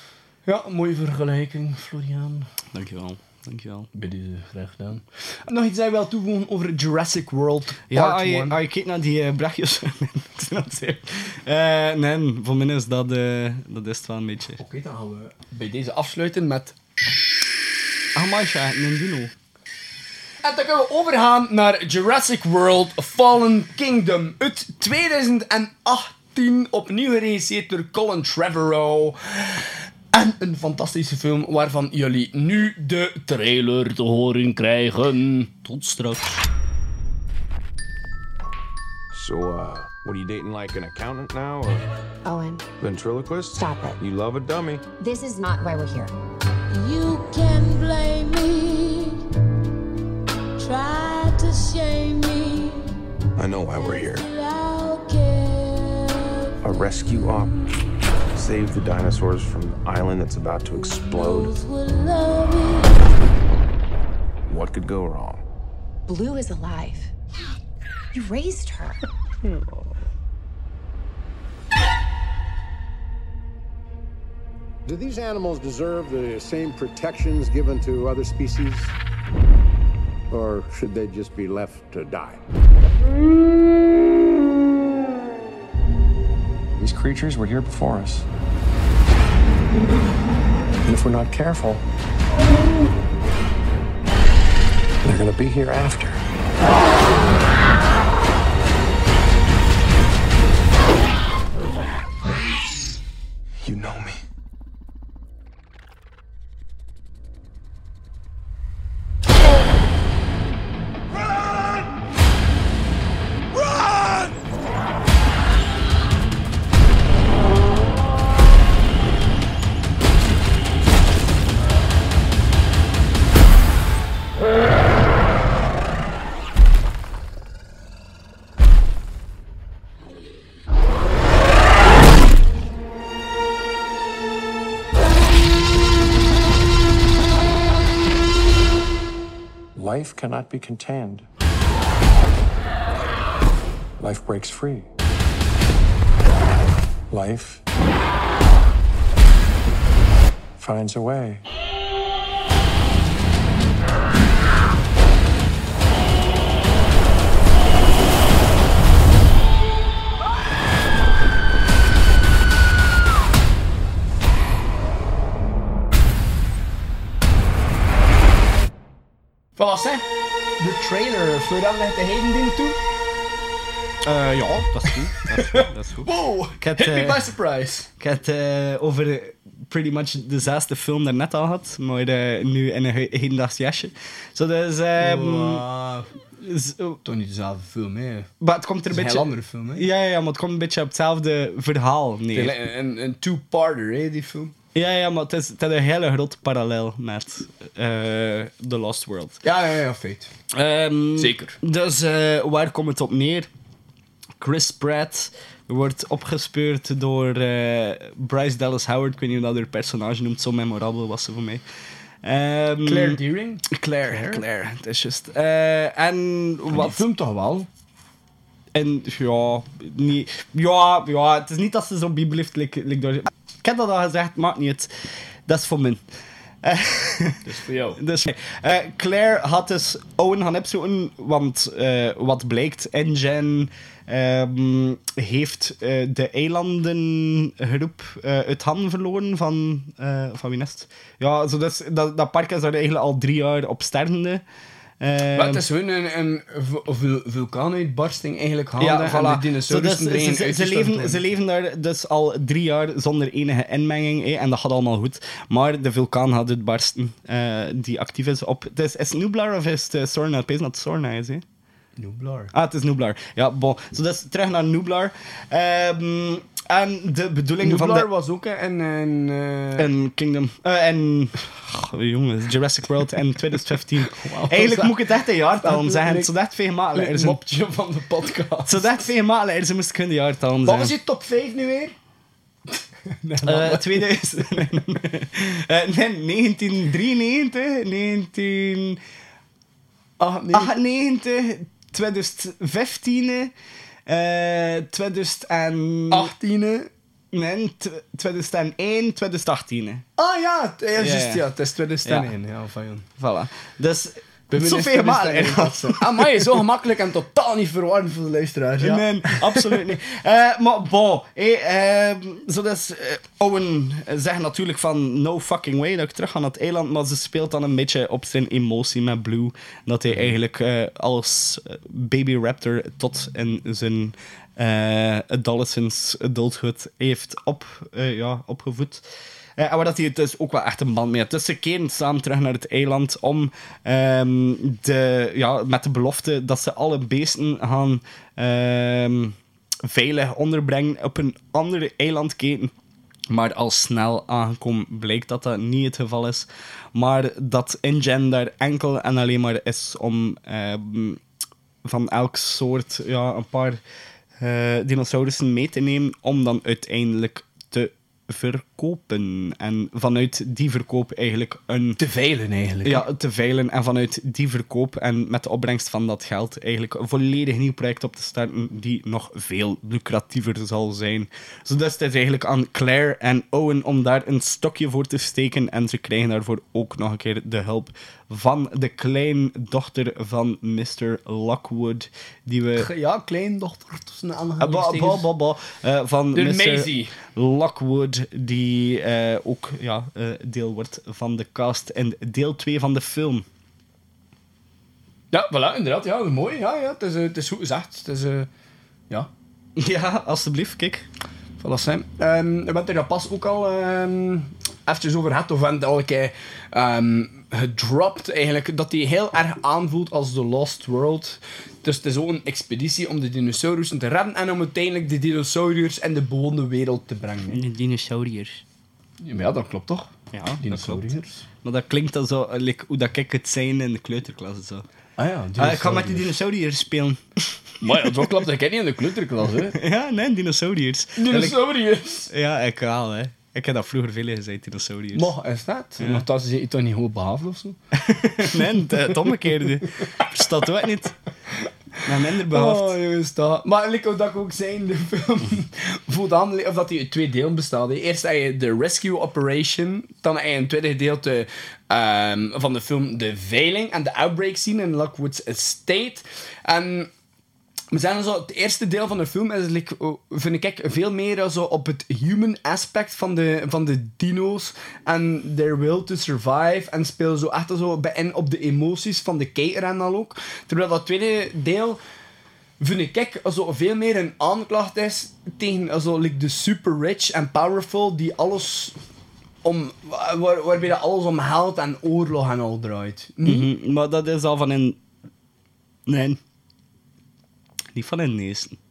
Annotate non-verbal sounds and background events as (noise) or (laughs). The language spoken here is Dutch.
Ja, mooie vergelijking, Florian. Dankjewel, dankjewel. Bij deze graag gedaan. Nog iets dat je wil toevoegen over Jurassic World Ja, Part als je, 1? als je kijkt naar die uh, brachios... (laughs) nee. Eh, voor mij is dat, eh, dat is het wel een beetje... Oké, dan gaan we bij deze afsluiten met... Maisha, een dino. En dan kunnen we overgaan naar Jurassic World Fallen Kingdom uit 2018, opnieuw geregisseerd door Colin Trevorrow. En een fantastische film waarvan jullie nu de trailer te horen krijgen. Tot straks. So, uh, what are you dating like an accountant now or Owen, ventriloquist? stop it. You love a dummy. This is not why we're here. You can blame me. Try to shame me. I know why we're here. A rescue op. Save the dinosaurs from the island that's about to explode. Those will love you. What could go wrong? Blue is alive. You raised her. (laughs) Do these animals deserve the same protections given to other species? Or should they just be left to die? These creatures were here before us. And if we're not careful, they're gonna be here after. Cannot be contained. Life breaks free. Life finds a way. De trailer. Florian legt de hele ding toe. Eh, ja, dat is goed. Dat is goed. Dat is goed. Wow, Ik heb, hit me eh, by surprise. Ik het eh, over pretty much dezelfde film daarnet al gehad, maar eh, nu in een he- hedendaags jasje. Zo, dus... ehm, Wow. zo- Toch niet dezelfde film, hè? Het maar het komt er is een een beetje... heel andere film, hè? Ja, ja, ja, maar het komt een beetje op hetzelfde verhaal neer. Een, een, een two-parter, hè, die film. Ja, ja, maar het is, het is een hele grote parallel met eh, The Lost World. Ja, ja, ja, feit. Ehm, Zeker. Dus eh, waar komt het op neer? Chris Pratt wordt opgespeurd door eh, Bryce Dallas Howard. Ik weet niet hoe dat haar personage noemt. Zo memorabel was ze voor mij. Ehm, Claire Deering? Claire, Claire, het is juist. Eh, en Wat film toch wel? En ja, niet, ja, ja, het is niet dat ze zo like, like door... Ik heb dat al gezegd, maakt niet uit. Dat is voor min. Dus voor jou. (laughs) Dus, eh, Claire had dus Owen gaan opzoeken, want eh, wat blijkt, Engine ehm, heeft eh, de eilandengroep uit handen verloren van, van wie het? Ja, zo dus, dat, dat park is daar eigenlijk al drie jaar op stervende. Ehm, Maar het is gewoon een, een vu- vu- vulkaanuitbarsting eigenlijk gaande ja, en voilà. de Zo, dus dinosaurussen ze, erin ze, ze, uitgestort leven, ze leven daar dus al drie jaar zonder enige inmenging. hè, en dat gaat allemaal goed. Maar de vulkaan gaat uitbarsten eh, die actief is op... Het is, is het Nublar of is het uh, Sorna? Ik weet dat het Sorna is, hè? Nublar. Ah, het is Nublar. Ja, bon. Dus terug naar Nublar. Ehm, en de bedoeling van de... was ook een... een eh, En Kingdom. eh, en. Oh, jongen, Jurassic World (laughs) in 2015. Eigenlijk moet ik het echt een jaartal zeggen. Het zou echt veel zijn. mopje van de podcast. Het zou echt veel makkelijker zijn, moest ik een jaartal Wat zeggen. was je top 5 nu weer? (laughs) Eh 2000. (laughs) Eh, nee, 1993, 1998, Ah, nee. 2015, eh 2000 18e. nee, tw- 2001, 2018. Ah ja, het, ja, juist, Ja, ja. ja, het is 2001. Ja, van Jan. Voilà. Dus Bij mij is zoveel 2001 makkelijker. dat ze- Ah, maar je zo gemakkelijk en totaal niet verwarrend voor de luisteraars. Ja. Nee, (laughs) absoluut niet. Eh, maar bon, hey, ehm, zo dus, eh, Owen zegt natuurlijk van no fucking way dat ik terug ga naar het eiland, maar ze speelt dan een beetje op zijn emotie met Blue. Dat hij eigenlijk eh, als eh, baby raptor tot in zijn eh adolescence, adulthood heeft op, eh, ja, opgevoed. En waar dat hij het dus ook wel echt een band mee had. Dus ze keren samen terug naar het eiland om ehm, de, ja, met de belofte dat ze alle beesten gaan ehm, veilig onderbrengen op een andere eilandketen. Maar al snel aangekomen blijkt dat dat niet het geval is. Maar dat InGen daar enkel en alleen maar is om ehm, van elk soort ja, een paar eh, dinosaurussen mee te nemen. Om dan uiteindelijk te verkopen. En vanuit die verkoop eigenlijk een... Te veilen eigenlijk. Ja, te veilen. En vanuit die verkoop en met de opbrengst van dat geld eigenlijk een volledig nieuw project op te starten die nog veel lucratiever zal zijn. Dus dat is het eigenlijk aan Claire en Owen om daar een stokje voor te steken. En ze krijgen daarvoor ook nog een keer de hulp van de kleindochter van Mr. Lockwood, die we... Ja, kleindochter tussen aanhalingstekens. ba, eh, van De Mr. Maisie. Lockwood, die eh, ook ja, eh, deel wordt van de cast in deel 2 van de film. Ja, voilà, inderdaad. Ja, mooi. Ja, ja, het, is, eh, het is goed gezegd. Het is, eh, ja. (laughs) Ja, alstublieft, kijk. Voilà, Sam. Ehm, we hebben het er pas ook al ehm eventjes over gehad, of we hebben het al een keer ehm, gedropt, eigenlijk, dat die heel erg aanvoelt als The Lost World. Dus het is ook een expeditie om de dinosaurussen te redden en om uiteindelijk de dinosauriërs in de bewoonde wereld te brengen. De dinosauriërs. Ja, maar ja, dat klopt toch? Ja, dat klopt. Dinosauriërs. Maar dat klinkt dan zo, like, hoe dat ik het zijn in de kleuterklas. Zo. Ah ja, Ah, ik ga met die dinosauriërs spelen. (laughs) Maar ja, dat klopt, dat ken niet in de kleuterklas, hè. (laughs) ja, nee, dinosauriërs. Dinosauriërs! Ja, ik wel, hè. Ik heb dat vroeger veel gezegd, dinosauriërs. Nog, is dat? Ja. Nog dat is je toch niet goed behavend of zo? (laughs) nee, het, omgekeerde. (laughs) Verstaat ook niet. Maar minder behaafd. Oh, jongens, dat. Maar like, dat ik ook zei in de film, (laughs) voelt aan of dat hij uit twee delen bestaat. hè. Eerst heb je de Rescue Operation, dan heb je een tweede gedeelte ehm, van de film de veiling en de outbreak scene in Lockwood's Estate. En we zijn zo, het eerste deel van de film is, like, vind ik, veel meer zo op het human aspect van de, van de dino's en their will to survive. En speel zo echt zo bij op de emoties van de kijker en al ook. Terwijl dat tweede deel vind ik also, veel meer een aanklacht is tegen also, like de super rich en powerful die alles om, waar, waarbij dat alles om geld en oorlog en al draait. Mhm, Maar dat is al van in... Nee. Niet van in de eerste.